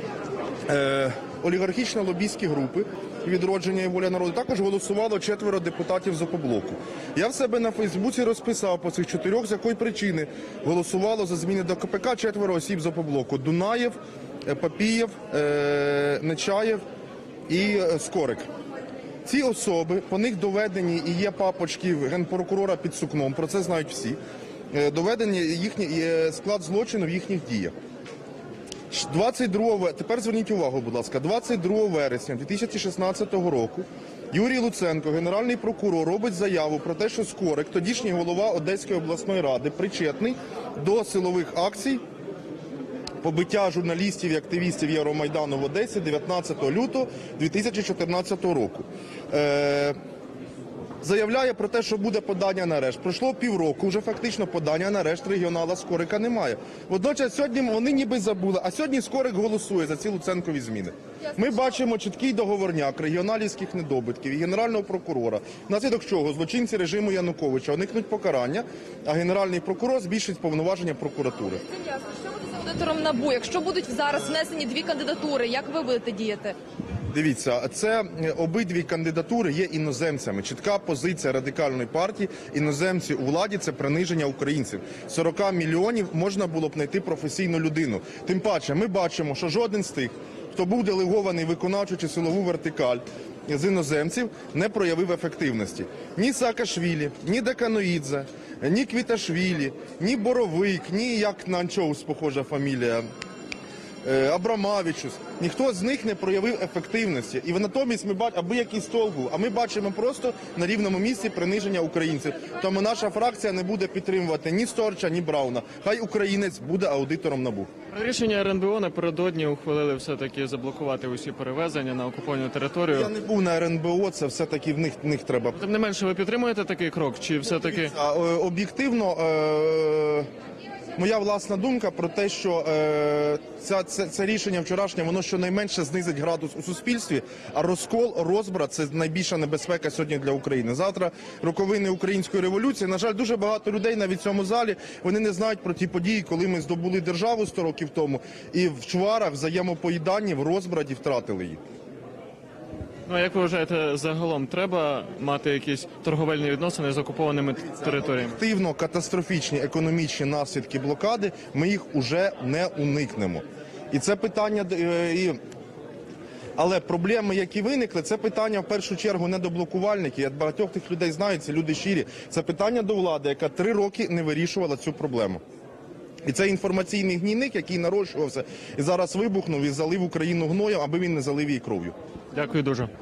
Е, олігархічно лобійські групи відродження і воля народу також голосувало четверо депутатів з опоблоку. Я в себе на Фейсбуці розписав по цих чотирьох, з якої причини голосувало за зміни до КПК четверо осіб з опоблоку. Дунаєв, е, Папієв, е, Нечаєв і е, Скорик. Ці особи по них доведені і є папочки генпрокурора під сукном. Про це знають всі. Е, Доведені їхній е, склад злочину в їхніх діях. 22, ве- тепер зверніть увагу, будь ласка, 22 вересня 2016 року Юрій Луценко, генеральний прокурор, робить заяву про те, що Скорик, тодішній голова Одеської обласної ради, причетний до силових акцій побиття журналістів і активістів Євромайдану в Одесі 19 лютого 2014 року. Е, заявляє про те, що буде подання на арешт. Пройшло півроку, вже фактично подання на арешт регіонала Скорика немає. Водночас сьогодні вони ніби забули, а сьогодні Скорик голосує за ці Луценкові зміни. Ми бачимо чіткий договорняк регіоналівських недобитків і генерального прокурора, внаслідок чого злочинці режиму Януковича уникнуть покарання, а генеральний прокурор збільшить повноваження прокуратури. Що буде з аудитором НАБУ? Якщо будуть зараз внесені дві кандидатури, як ви будете діяти? Дивіться, це е, обидві кандидатури є іноземцями. Чітка позиція радикальної партії. Іноземці у владі це приниження українців. 40 мільйонів можна було б знайти професійну людину. Тим паче, ми бачимо, що жоден з тих, хто був делегований виконавчу чи силову вертикаль з іноземців, не проявив ефективності. Ні Саакашвілі, ні Деканоїдзе, ні Квіташвілі, ні Боровик, ні як на анчоус похожа фамілія. Е, Абрамавічус. Ніхто з них не проявив ефективності. І натомість ми бачимо, аби якийсь толк був. А ми бачимо просто на рівному місці приниження українців. Тому наша фракція не буде підтримувати ні Сторча, ні Брауна. Хай українець буде аудитором НАБУ. Рішення РНБО напередодні ухвалили все-таки заблокувати усі перевезення на окуповану територію. Я не був на РНБО, це все-таки в них, в них треба. Тим не менше, ви підтримуєте такий крок? Чи все-таки е, об'єктивно, е, моя власна думка про те, що е, ця, це, це рішення вчорашнє, воно щонайменше знизить градус у суспільстві, а розкол, розбрат це найбільша небезпека сьогодні для України. Завтра роковини української революції. На жаль, дуже багато людей навіть в цьому залі вони не знають про ті події, коли ми здобули державу 100 років тому, і в чварах, взаємопоїданні, в розбраті втратили їх. Ну а як ви вважаєте, загалом треба мати якісь торговельні відносини з окупованими територіями? Активно катастрофічні економічні наслідки блокади, ми їх уже не уникнемо. І це питання е, і. Але проблеми, які виникли, це питання в першу чергу не до блокувальників. Я багатьох тих людей знаю, це люди щирі. Це питання до влади, яка три роки не вирішувала цю проблему. І це інформаційний гнійник, який нарощувався і зараз вибухнув і залив Україну гноєм, аби він не залив її кров'ю. Дякую дуже.